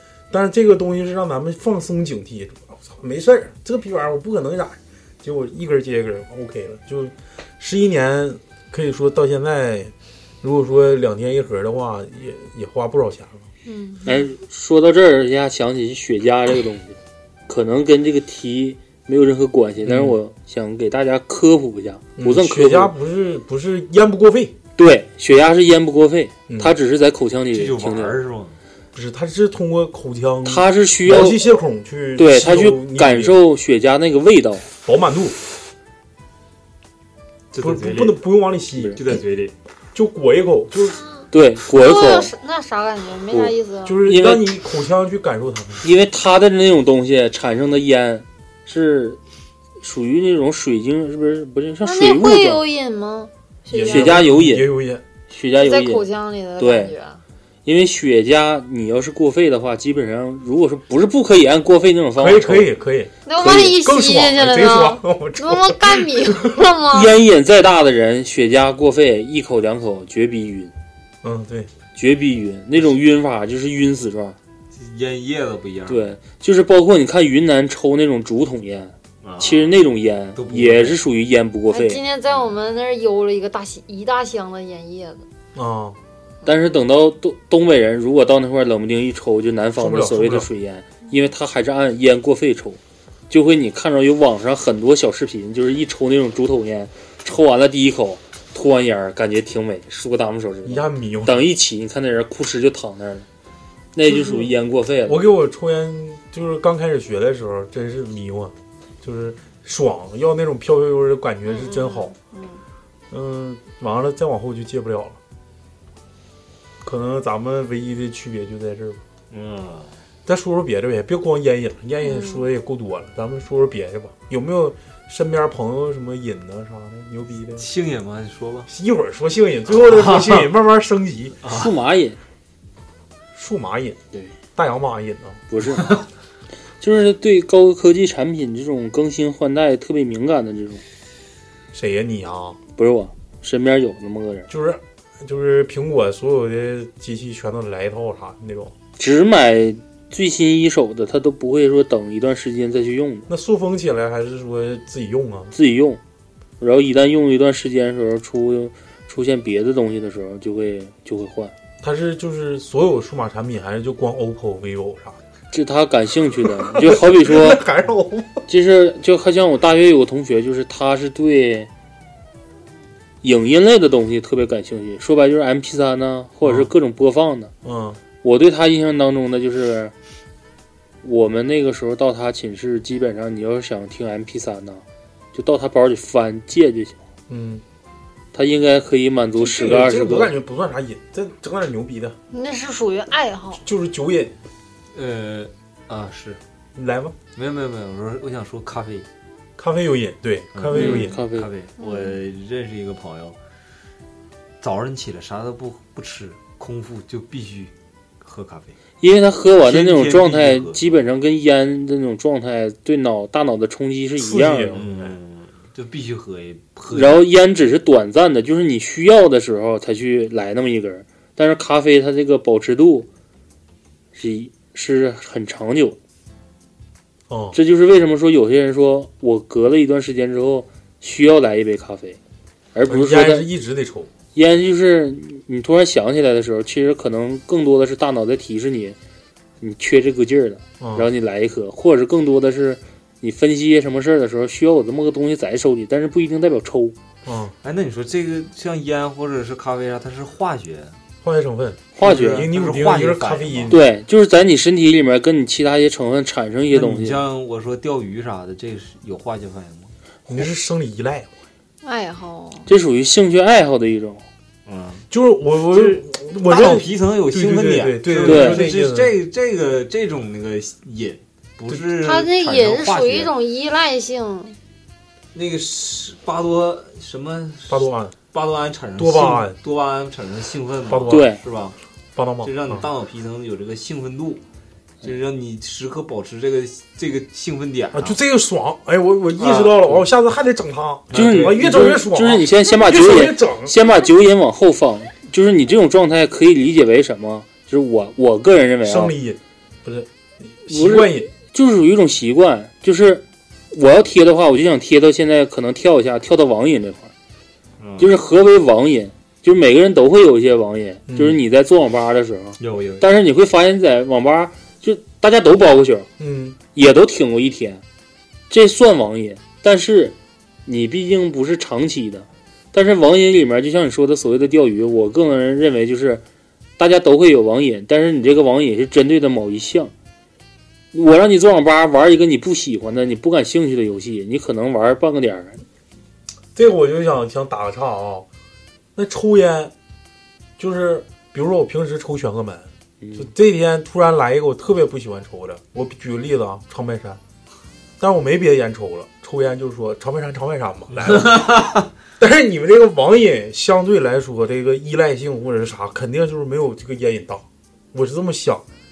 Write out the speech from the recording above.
但是这个东西是让咱们放松警惕。我操，没事儿，这批玩意儿我不可能染。结果一根接一根，OK 了。就十一年，可以说到现在，如果说两天一盒的话，也也花不少钱了。哎，说到这儿，一下想起雪茄这个东西，可能跟这个提没有任何关嗯系。但是我想给大家科普一下，不算科血压普。不是不是烟不过肺，对，血压是烟不过肺嗯，它只是在口腔里这就停玩留，儿是吗？不是，它是通过口腔它是需要毛细血孔去对吸它收去你感受血浆那个味道。饱满度，就不在不嘴里不能不用往里吸对，就在嘴里，就裹一口，就对，裹一口，那啥那啥感觉，没啥意思啊。就是因为让你口腔去感受它们。因为它的那种东西产生的烟是属于那种水晶，是不是不是像那水那雾会状？有瘾吗？也血血浆有也瘾，有瘾，血浆有在口瘾。腔里的对感觉，因为血浆你要是过肺的话，基本上如果说不是不可以按过肺那种方法可以抽可，以可以，那万一吸更进爽哎去了嗯贼爽 呢？，我 那不干瘪了吗？哎 烟瘾再大的人，血浆过肺一口两口绝逼晕，嗯对，绝逼晕，那种晕法就是晕死状。烟叶子不一样。，对，就是包括你看云南抽那种竹筒烟，啊其实那种烟都不过肺也是属于烟不过哎今肺，天在我们那儿邮了一个大箱一大箱的烟叶子，啊，但是等到东东北人如果到那块儿冷不丁一抽，就南方的所谓的水烟，因为他还是按烟过肺抽，就会你看着有网上很多小视频，就是一抽那种竹筒烟，抽完了第一口吐完烟儿，感觉挺美，竖个大拇手指一头，下迷糊。等一起你看那人哭哧就躺那儿了，那就属于烟过肺了。我给我抽烟，就是刚开始学的时候，真是迷糊，啊就是爽，要那种飘飘悠悠的感觉是真好。嗯嗯，完了再往后就戒不了了。可能咱们唯一的区别就在这儿吧。嗯，再说说别的呗，别光烟瘾了，烟瘾说的也够多了，咱们说说别的吧。有没有身边朋友什么瘾呢啥的牛逼的？性瘾吗？你说吧。一会儿说性瘾，最后再说性瘾，慢慢升级。数码瘾数码瘾，对，大洋马瘾啊，不是，就是对高科技产品这种更新换代特别敏感的这种，谁呀你啊？不是我身边有那么个人。就是就是苹果所有的机器全都来一套啥那种。只买最新一手的，他都不会说等一段时间再去用的，那塑封起来还是说自己用啊？自己用。然后一旦用一段时间的时候，出出现别的东西的时候，就会就会换。它是就是所有数码产品，还是就光 OPPO、vivo 啥的？这他感兴趣的，就好比说， 还是 OPPO？就是就好像我大学有个同学，就是他是对影音类的东西特别感兴趣，说白就是 M P 三呢，或者是嗯各种播放的。嗯我对他印象当中的就是，我们那个时候到他寝室，基本上你要是想听 MP 三呢，就到他包里翻借就行。嗯，他应该可以满足十个二这十个我感个。觉不算啥瘾，这整点牛逼的，那是属于爱好。就是酒瘾。呃，啊是，你来吧，没有没有没有，我说我想说咖啡，咖啡有瘾，对，嗯咖啡有嗯瘾，咖啡咖啡。我认识一个朋友，早上起来啥都不不吃，空腹就必须喝咖啡。因为他喝完的那种状态天天必须，喝基本上跟烟的那种状态对脑大脑的冲击是一样刺激的啊。嗯，就必须喝一喝一。然后烟只是短暂的，就是你需要的时候才去来那么一根儿，但是咖啡它这个保持度是一是很长久的嗯，这就是为什么说有些人说我隔了一段时间之后需要来一杯咖啡，而不是说烟是他一直得抽。烟就是你突然想起来的时候，其实可能更多的是大脑在提示你，你缺这个劲儿了，嗯然后你来一颗，或者是更多的是你分析什么事儿的时候需要有这么个东西在手里，但是不一定代表抽。嗯，哎，那你说这个像烟或者是咖啡啊啥，它是化学，化学成分，化对一学个尼古它丁，是化一学个是咖反啡应因嘛。对，就是在你身体里面跟你其他一些成分产生一些那东你西。像我说钓鱼啥的，这是有化学反应吗？你这是生理依赖。爱好，这属于兴趣爱好的一种，嗯，就是我我就是我大脑认皮层有兴奋点，对对对对这对这对这这个这种那个瘾，不是它那产也生是化属于一学种依赖性。那个是巴多什么巴多胺、巴多胺产生多巴胺兴多巴胺产生兴奋嘛，巴多胺对，是吧？巴拿马，这让你啊大脑皮层有这个兴奋度，就是让你时刻保持这个这个兴奋点嗯啊，就这个爽！哎，我我意识到了，啊我下次还得整它，啊就是你我越整越爽，就是你先先把酒越整瘾越整。先把酒瘾往后放，就是你这种状态可以理解为什么？就是我我个人认为啊生，理瘾不是是习惯瘾，就是属于一种习惯，就是我要贴的话，我就想贴到现在可能跳一下，跳到网瘾这块儿，嗯就是何为网瘾？就是每个人都会有一些网瘾，嗯就是你在做网吧的时候，有有但是你会发现在网吧就大家都包过宿，嗯，也都挺过一天，这算网瘾，但是你毕竟不是长期的。但是网瘾里面，就像你说的所谓的钓鱼，我个人认为就是大家都会有网瘾，但是你这个网瘾是针对的某一项。我让你做网吧玩一个你不喜欢的、你不感兴趣的游戏，你可能玩半个点儿。这个我就想想打个岔啊，那抽烟就是，比如说我平时抽全个门，嗯就这天突然来一个我特别不喜欢抽的，我举个例子啊，长白山，但是我没别的烟抽了，抽烟就是说长白山长白山吧，来吧但是你们这个网瘾相对来说，这个依赖性或者是啥，肯定就是没有这个烟瘾大，我是这么想，